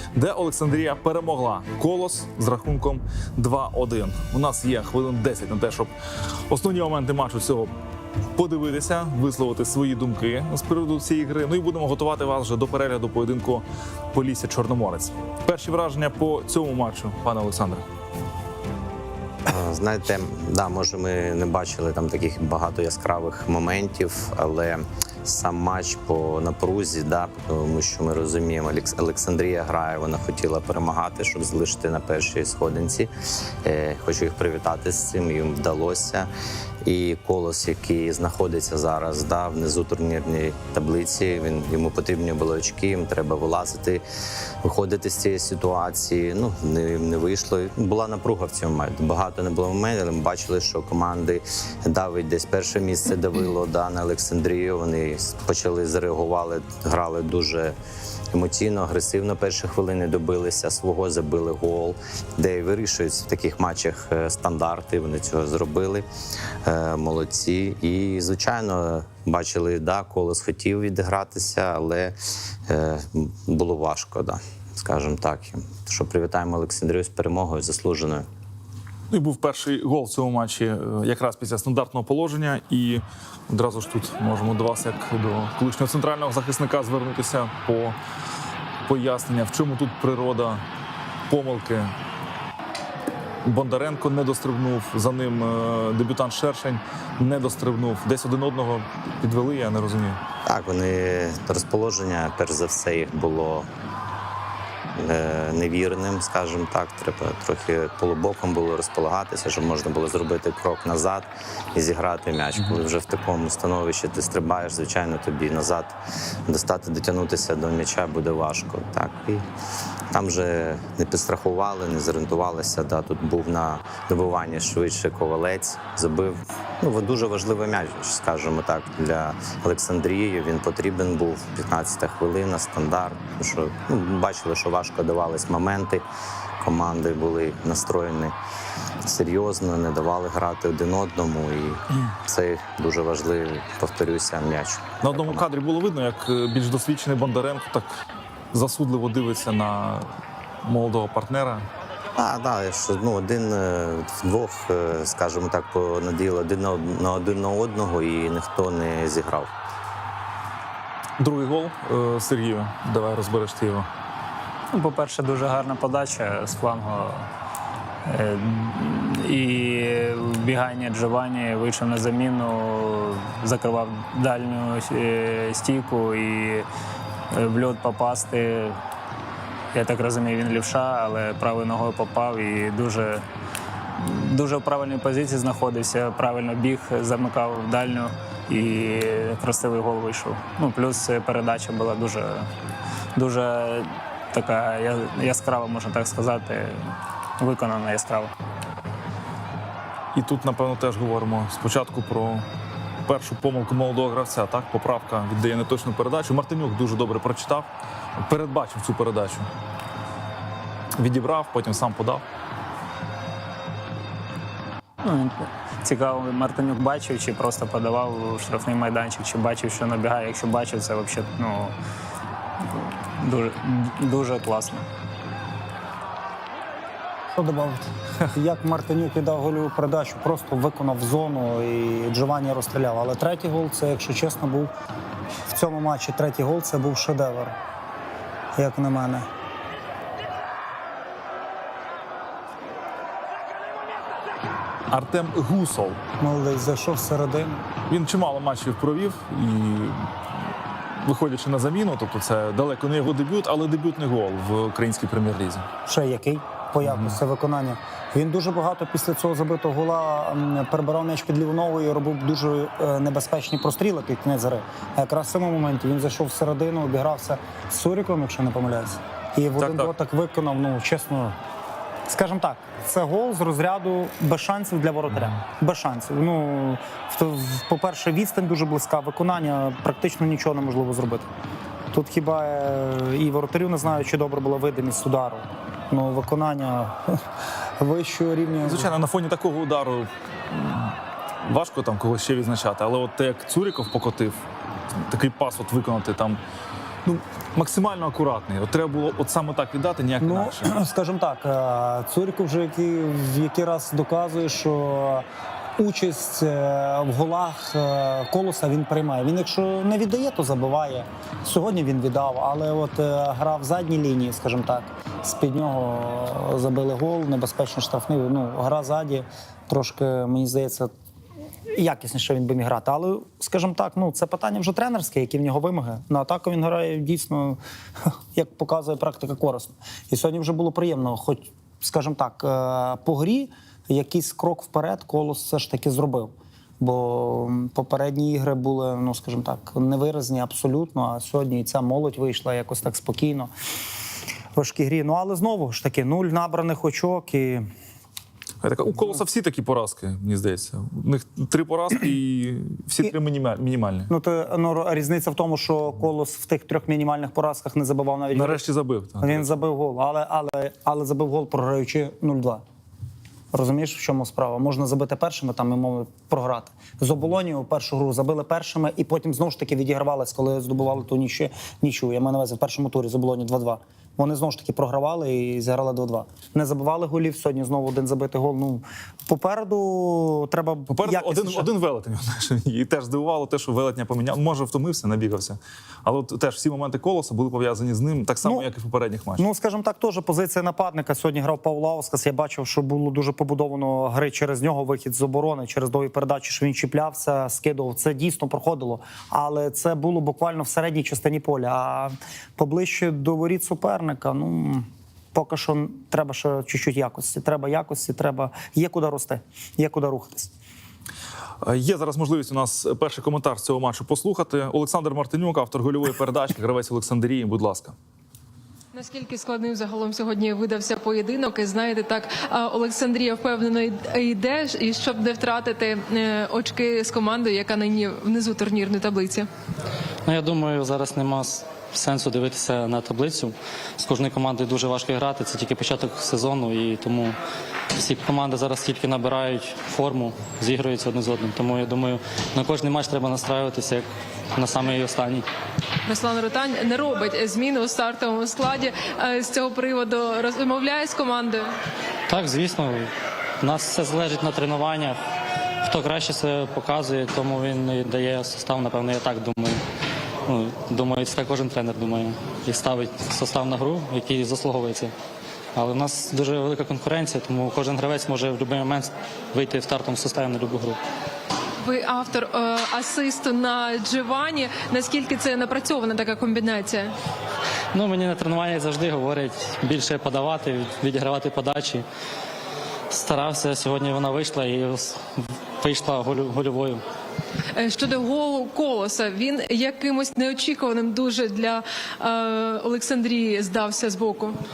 де Олександрія перемогла колос з рахунком 2-1. У нас є хвилин 10 на те, щоб основні моменти матчу цього подивитися, висловити свої думки з приводу цієї гри. Ну і будемо готувати вас вже до перегляду поєдинку Полісся Чорноморець. Перші враження по цьому матчу, пане Олександре. Знаєте, да, може, ми не бачили там таких багато яскравих моментів, але сам матч по напрузі, да, тому що ми розуміємо, Олекс- Олександрія грає, вона хотіла перемагати, щоб залишити на першій сходинці. Е, Хочу їх привітати з цим, їм вдалося. І колос, який знаходиться зараз да, внизу турнірній таблиці, він йому потрібні були очки, їм треба вилазити, виходити з цієї ситуації. Ну не, не вийшло. Була напруга в цьому матчі. Багато не було моментів, але ми бачили, що команди давить десь перше місце давило да, на Олександрію. Вони почали зреагували, грали дуже емоційно, агресивно перші хвилини добилися свого, забили гол, де і вирішуються в таких матчах е, стандарти. Вони цього зробили. Е, Молодці. І, звичайно, бачили, да, колос хотів відігратися, але е, було важко, да, скажімо так. Що привітаємо Олександрію з перемогою заслуженою. Ну і був перший гол в цьому матчі е, якраз після стандартного положення. І одразу ж тут можемо до вас, як до колишнього центрального захисника, звернутися по пояснення, в чому тут природа помилки. Бондаренко не дострибнув, за ним е, дебютант Шершень не дострибнув. Десь один одного підвели, я не розумію. Так, вони розположення, перш за все, їх було невірним, скажімо так. Треба трохи полубоком було розполагатися, щоб можна було зробити крок назад і зіграти м'яч. Коли вже в такому становищі ти стрибаєш, звичайно, тобі назад достати, дотягнутися до м'яча буде важко. Так і там вже не підстрахували, не зорієнтувалися. Да, тут був на добиванні швидше ковалець, забив. Ну, дуже важливий м'яч, скажімо так, для Олександрії. Він потрібен був 15 хвилина, стандарт. Тому Що, ну, бачили, що важко давались моменти. Команди були настроєні серйозно, не давали грати один одному. І це дуже важливий, повторюся, м'яч. На одному кадрі було видно, як е, більш досвідчений Бондаренко так засудливо дивиться на молодого партнера. А, да, що ну, один е, вдвох, е, скажімо так, понадіяли один на на один на одного і ніхто не зіграв. Другий гол Сергію. Давай розбереш ти його. Ну, По-перше, дуже гарна подача з флангу. Е, І бігання Джованні вийшов на заміну, закривав дальню е, стійку і е, в льот попасти. Я так розумію, він лівша, але правою ногою попав і дуже, дуже в правильній позиції знаходився, правильно біг, замикав в дальню і красивий гол вийшов. Ну, плюс передача була дуже, дуже така яскрава, можна так сказати, виконана яскраво. І тут, напевно, теж говоримо спочатку про першу помилку молодого гравця. Так, поправка віддає неточну передачу. Мартинюк дуже добре прочитав, передбачив цю передачу. Відібрав, потім сам подав. Ну, цікаво, Мартинюк бачив, чи просто подавав у штрафний майданчик, чи бачив, що набігає. Якщо бачив, це взагалі ну, дуже, дуже класно. Що додати? Як Мартинюк віддав гольову передачу, просто виконав зону і Джованні розстріляв. Але третій гол, це, якщо чесно, був в цьому матчі третій гол це був шедевр, як на мене. Артем Гусол. Молодець зайшов всередину. Він чимало матчів провів і виходячи на заміну, тобто це далеко не його дебют, але дебютний гол в українській прем'єр-лізі. Ще який по якості виконання. Він дуже багато після цього забитого гола перебирав м'яч під ліву і робив дуже е, небезпечні простріли під кінець гри. А якраз в цьому моменті він зайшов всередину, обігрався з Суріком, якщо не помиляюся. І в Так, один так. дотик виконав, ну чесно. Скажімо так, це гол з розряду без шансів для воротаря. Без шансів. Ну, по-перше, відстань дуже близька, виконання практично нічого неможливо зробити. Тут хіба е, і воротарів не знаю, чи добре була видимість удару. Ну, виконання вищого рівня. Звичайно, на фоні такого удару важко там когось ще відзначати, але от те, як Цуріков покотив, такий пас от виконати там. Ну, максимально акуратний. От треба було от саме так віддати, ніяк Ну, інакше. скажімо так, е, Цуріков вже який, в який раз доказує, що участь е, в голах е, колоса він приймає. Він, якщо не віддає, то забиває. Сьогодні він віддав, але от гра в задній лінії, скажімо так, з-під нього забили гол, небезпечно штрафний. Ну, гра ззаді трошки, мені здається, якісніше він би міг грати. Але, скажімо так, ну це питання вже тренерське, які в нього вимоги. На атаку він грає дійсно, як показує практика, корисно. І сьогодні вже було приємно, хоч, скажімо так, е, по грі якийсь крок вперед колос все ж таки зробив. Бо попередні ігри були, ну скажімо так, невиразні абсолютно. А сьогодні ця молодь вийшла якось так спокійно. в Важкій грі. Ну але знову ж таки, нуль набраних очок і така, у колоса всі такі поразки, мені здається. У них три поразки і всі три мініма- мінімальні. Ну, то ну, різниця в тому, що Колос в тих трьох мінімальних поразках не забивав навіть. Нарешті забив. Так. Він забив гол, але, але, але забив гол, програючи 0-2. Розумієш, в чому справа? Можна забити першими там і мови програти. З оболонію першу гру забили першими, і потім знову ж таки відігравались, коли здобували ту нічу. Я маю на увазі в першому турі з оболоні 2-2. Вони знову ж таки програвали і зіграли 2-2. Не забивали голів. Сьогодні знову один забитий гол. Ну попереду треба Попереду один, якісніше. один велетень. знаєш, І теж здивувало те, що велетня поміняв. Може, втомився, набігався. Але от теж всі моменти колоса були пов'язані з ним, так само, Ну, як і в попередніх матчах. Ну, скажімо так, теж позиція нападника. Сьогодні грав Павло Аускас. Я бачив, що було дуже побудовано гри через нього, вихід з оборони, через довгі передачі, що він чіплявся, скидував. Це дійсно проходило. Але це було буквально в середній частині поля. А поближче до воріт суперника, ну. Поки що треба ще чуть-чуть якості. Треба якості, треба є куди рости, є куди рухатись. Е, Є зараз можливість у нас перший коментар з цього матчу послухати. Олександр Мартинюк, автор гольової передачі, гравець Олександрії. Будь ласка. Наскільки складним загалом сьогодні видався поєдинок, і знаєте, так Олександрія впевнено йде, і щоб не втратити е, очки з командою, яка нині внизу турнірної таблиці. Ну, я думаю, зараз нема сенсу дивитися на таблицю. З кожною командою дуже важко грати. Це тільки початок сезону, і тому всі команди зараз тільки набирають форму, зігруються одне з одним. Тому я думаю, на кожний матч треба настраюватися як на самий останній. Руслан Ротань не робить зміни у стартовому складі. Е, З цього приводу розмовляє з командою. Так, звісно, у нас все залежить на тренуваннях. Хто краще себе показує, тому він дає состав, напевно, я так думаю. Ну, думаю, це кожен тренер думає. І ставить состав на гру, який заслуговується. Але в нас дуже велика конкуренція, тому кожен гравець може в будь-який момент вийти в стартовому составі на будь-яку гру. Ви автор е, асисту на Дживані. Наскільки це напрацьована така комбінація? Ну, мені на тренуваннях завжди говорять більше подавати, відігравати подачі. Старався, сьогодні вона вийшла і вийшла голю- гольовою. Е, Щодо голу колоса, він якимось неочікуваним дуже для е, Олександрії здався з боку.